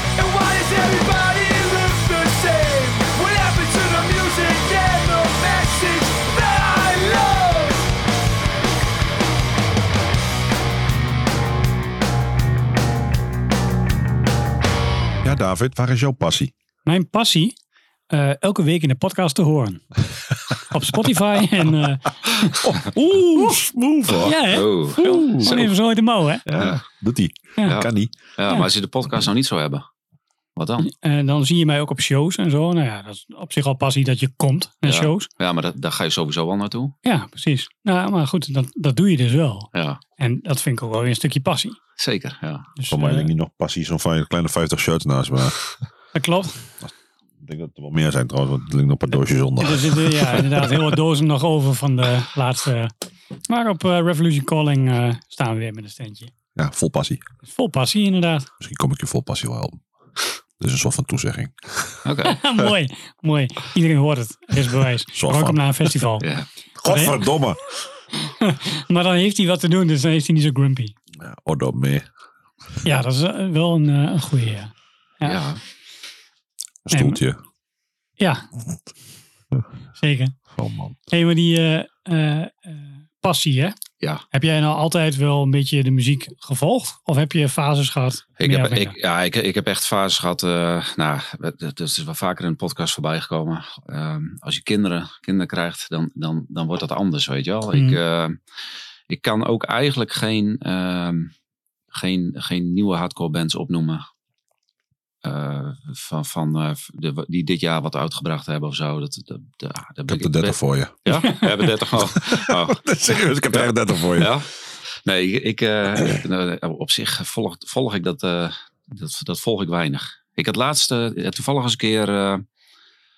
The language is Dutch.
And why does everybody look the same? What happened to the music and the message that I love? Ja, David, waar is jouw passie? Mijn passie, eh, elke week in de podcast te horen. Op Spotify en... eh, Oeh, smooth hoor. ja, hè? Oh. Oeh, Zo. even zo uit de mouw, hè? Ja, doet hij. Ja. Kan niet. Ja, maar als je de podcast nou niet zou hebben, wat dan? En dan zie je mij ook op shows en zo. Nou ja, dat is op zich al passie dat je komt naar Ja. shows. Ja, maar dat, daar ga je sowieso wel naartoe. Ja, precies. Nou, maar goed, dat, dat doe je dus wel. Ja, En dat vind ik ook wel weer een stukje passie. zeker. Ja. Dus, Voor mij eh, ligt niet nog passie zo'n fijn- kleine 50 shirts naast me. dat klopt. Ik denk dat er wel meer zijn trouwens, want er liggen nog een paar doosjes onder. Er zitten ja, inderdaad heel wat dozen nog over van de laatste. Maar op eh, Revolution Calling eh, staan we weer met een standje. Ja, vol passie. Dus vol passie inderdaad. Misschien kom ik je vol passie wel helpen. Dat is een soort van toezegging. Oké. Ja, mooi, mooi. Iedereen hoort het. Er is bewijs. Zo Rock van. hem naar een festival. Ja. Godverdomme! Maar dan heeft hij wat te doen, dus dan is hij niet zo grumpy. Ja, Ordo mee. Ja, dat is eh, wel een, eh, een goede. Ja. Ja. Ja. Een stoeltje. Ja. zeker. Oh man. Hé, maar die eh, eh, eh, passie, hè? Ja. Heb jij nou altijd wel een beetje de muziek gevolgd? Of heb je fases gehad? Ik, Meer heb, of minder? ik, ja, ik, ik heb echt fases gehad. eh, nou, dat is wel vaker in een podcast voorbij gekomen. Ehm, als je kinderen, kinderen krijgt, dan, dan, dan wordt dat anders, weet je wel. Ik, Mm. eh, ik kan ook eigenlijk geen, ehm, geen, geen nieuwe hardcore bands opnoemen. eh, van van eh, de, die dit jaar wat uitgebracht hebben of zo. Dat, dat, dat, daar Ik ben heb er 30 best- voor je. Ja, we hebben 30 al. Oh, Serieus, ik heb er echt 30 voor je. ja. Nee, ik, ik, eh, ik- nou, op zich volg, volg ik dat, eh, dat, dat volg ik weinig. Ik had laatst eh, toevallig eens een keer eh,